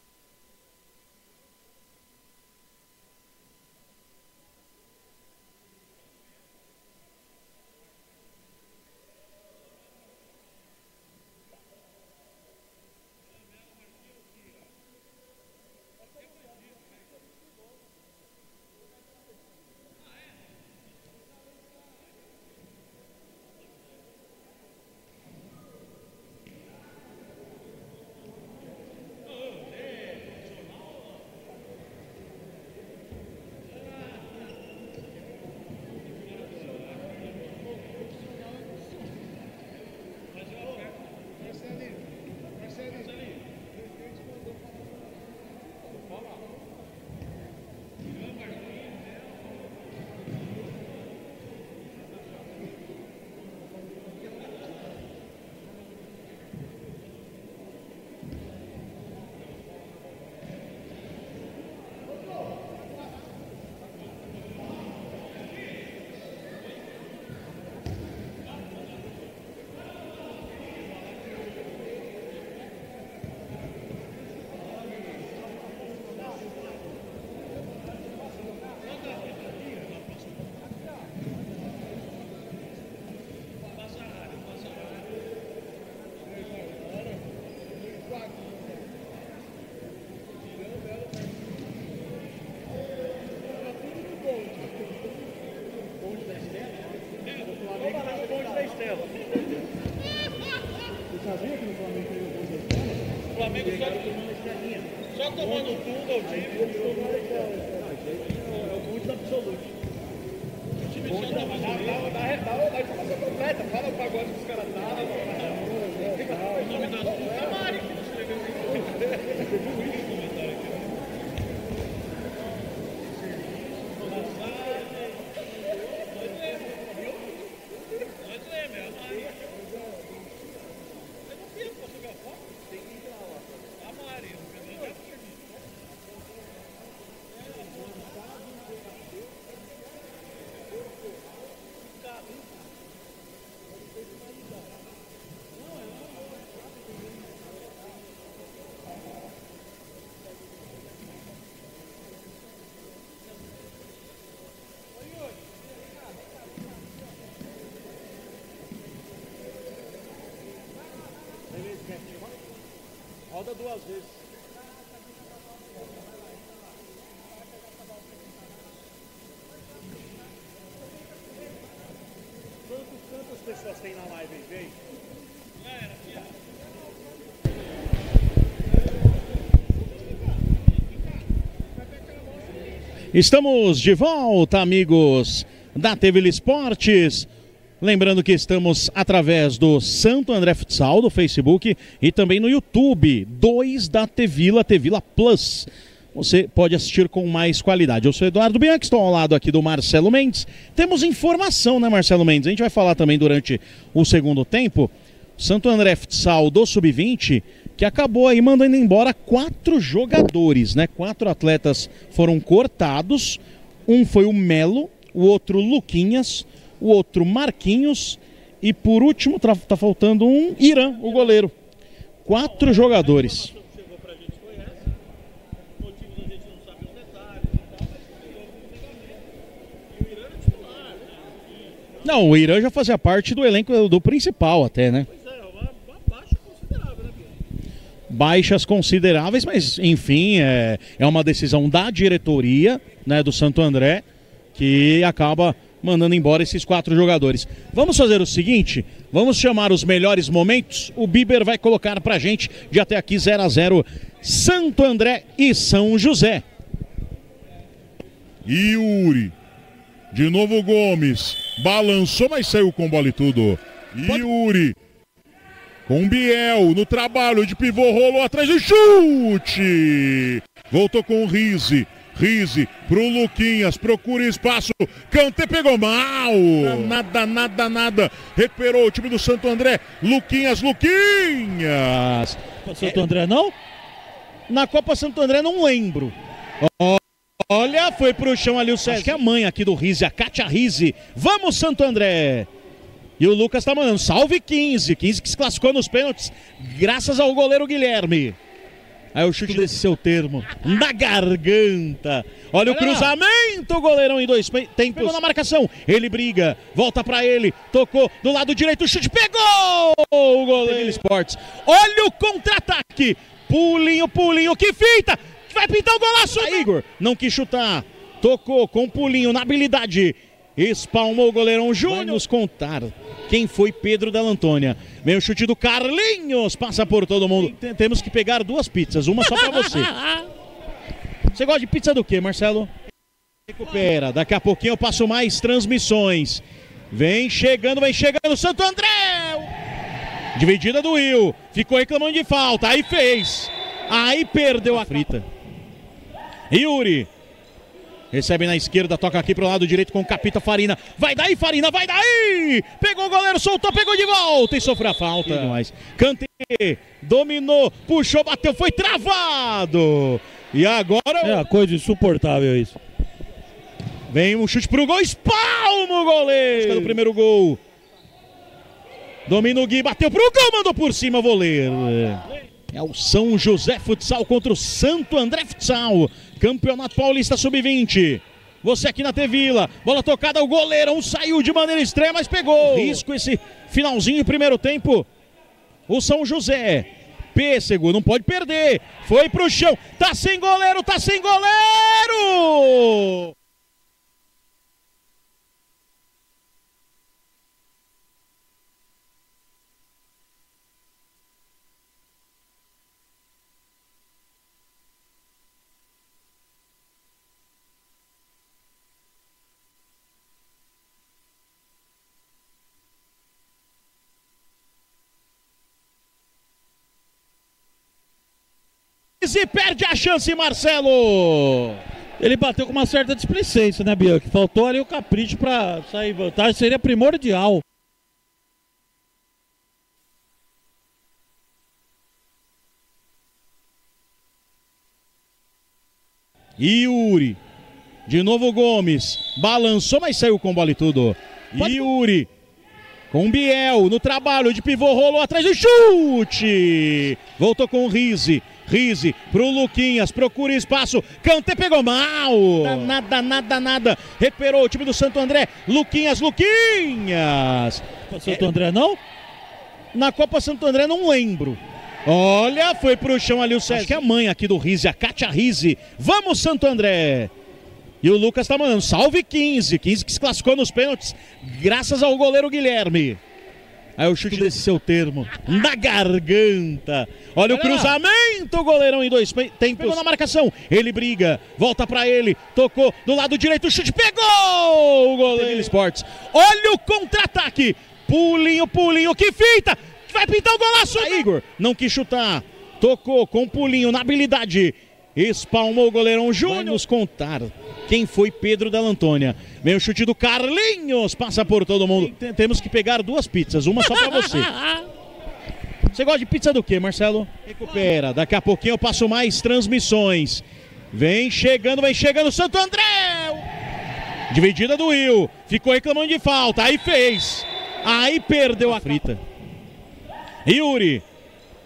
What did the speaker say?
Só, só tomando Roda duas vezes. Quantas pessoas tem na live aí, vem? Estamos de volta, amigos da TV Esportes. Lembrando que estamos através do Santo André Futsal, do Facebook e também no YouTube, 2 da Tevila, Tevila Plus. Você pode assistir com mais qualidade. Eu sou Eduardo Bianchi, estou ao lado aqui do Marcelo Mendes. Temos informação, né, Marcelo Mendes? A gente vai falar também durante o segundo tempo. Santo André Futsal do Sub-20, que acabou aí mandando embora quatro jogadores, né? Quatro atletas foram cortados. Um foi o Melo, o outro Luquinhas, o outro Marquinhos e por último tá, tá faltando um Irã, o goleiro. Quatro jogadores. Não, o Irã já fazia parte do elenco do principal até, né? baixas consideráveis, mas enfim, é, é uma decisão da diretoria né, do Santo André que acaba mandando embora esses quatro jogadores. Vamos fazer o seguinte, vamos chamar os melhores momentos. O Biber vai colocar pra gente de até aqui 0 a 0 Santo André e São José. Yuri. De novo Gomes. Balançou, mas saiu com bola e tudo. Yuri. Com Biel no trabalho de pivô, rolou atrás e chute! Voltou com o Rise. Rise pro Luquinhas, procura espaço. Cante pegou mal. Nada, nada, nada. Recuperou o time do Santo André. Luquinhas, Luquinhas. Santo André não? Na Copa Santo André não lembro. Olha, foi pro chão ali o César. Acho que é a mãe aqui do Rise, a Kátia Rise. Vamos, Santo André. E o Lucas tá mandando, salve 15. 15 que se classificou nos pênaltis, graças ao goleiro Guilherme. Aí o chute desse seu termo. Na garganta. Olha, o cruzamento. O goleirão em dois tempos. Pegou na marcação. Ele briga. Volta para ele. Tocou do lado direito. O chute pegou. O goleiro Esportes. Olha o contra-ataque. Pulinho, pulinho. Que fita. Vai pintar o golaço. Aí, Igor. Não quis chutar. Tocou com pulinho na habilidade. Espalmou o goleirão Júnior. nos contar quem foi Pedro Della Antônia. Vem o chute do Carlinhos, passa por todo mundo. Temos que pegar duas pizzas, uma só para você. Você gosta de pizza do que, Marcelo? Recupera, daqui a pouquinho eu passo mais transmissões. Vem chegando, vem chegando, Santo André! Dividida do Will, ficou reclamando de falta, aí fez. Aí perdeu a frita. Yuri, Recebe na esquerda, toca aqui pro lado direito com o Capita Farina. Vai daí, Farina, vai daí! Pegou o goleiro, soltou, pegou de volta e sofreu a falta. Cante, dominou, puxou, bateu, foi travado. E agora. É uma coisa insuportável isso. Vem um chute pro gol, espalma o goleiro. do primeiro gol. Domina o Gui, bateu pro gol, mandou por cima o goleiro. É o São José Futsal contra o Santo André Futsal. Campeonato Paulista Sub-20. Você aqui na T-Vila. Bola tocada, o goleirão saiu de maneira estranha, mas pegou. Risco esse finalzinho, primeiro tempo. O São José. Pêssego, não pode perder. Foi pro chão. Tá sem goleiro, tá sem goleiro! E perde a chance, Marcelo. Ele bateu com uma certa displicência, né, Bianchi? Faltou ali o capricho para sair vantagem, seria primordial. Yuri. De novo Gomes. Balançou, mas saiu com bola e tudo. Pode... Yuri. Com Biel no trabalho de pivô, rolou atrás do chute. Voltou com o Rise. Rise pro Luquinhas, procura espaço. Cante pegou mal. Nada, nada, nada. Recuperou o time do Santo André. Luquinhas, Luquinhas. Santo André não? Na Copa Santo André não lembro. Olha, foi pro chão ali o César. Acho que é a mãe aqui do Rise, a Kátia Rise. Vamos, Santo André! E o Lucas tá mandando, salve 15. 15 que se classificou nos pênaltis, graças ao goleiro Guilherme. Aí o chute desse seu termo, na garganta. Olha o cruzamento, o goleirão em dois tempos. Pegou na marcação, ele briga, volta pra ele, tocou do lado direito, o chute pegou o goleiro Esportes. Olha o contra-ataque, pulinho, pulinho, que fita, vai pintar o golaço, Igor. Não quis chutar, tocou com pulinho na habilidade, espalmou o goleirão Júnior. nos contar quem foi Pedro Della Antônia. Vem o chute do Carlinhos, passa por todo mundo. Temos que pegar duas pizzas, uma só para você. Você gosta de pizza do que, Marcelo? Recupera. Daqui a pouquinho eu passo mais transmissões. Vem chegando, vem chegando Santo André. Dividida do Will. Ficou reclamando de falta. Aí fez. Aí perdeu a frita. Yuri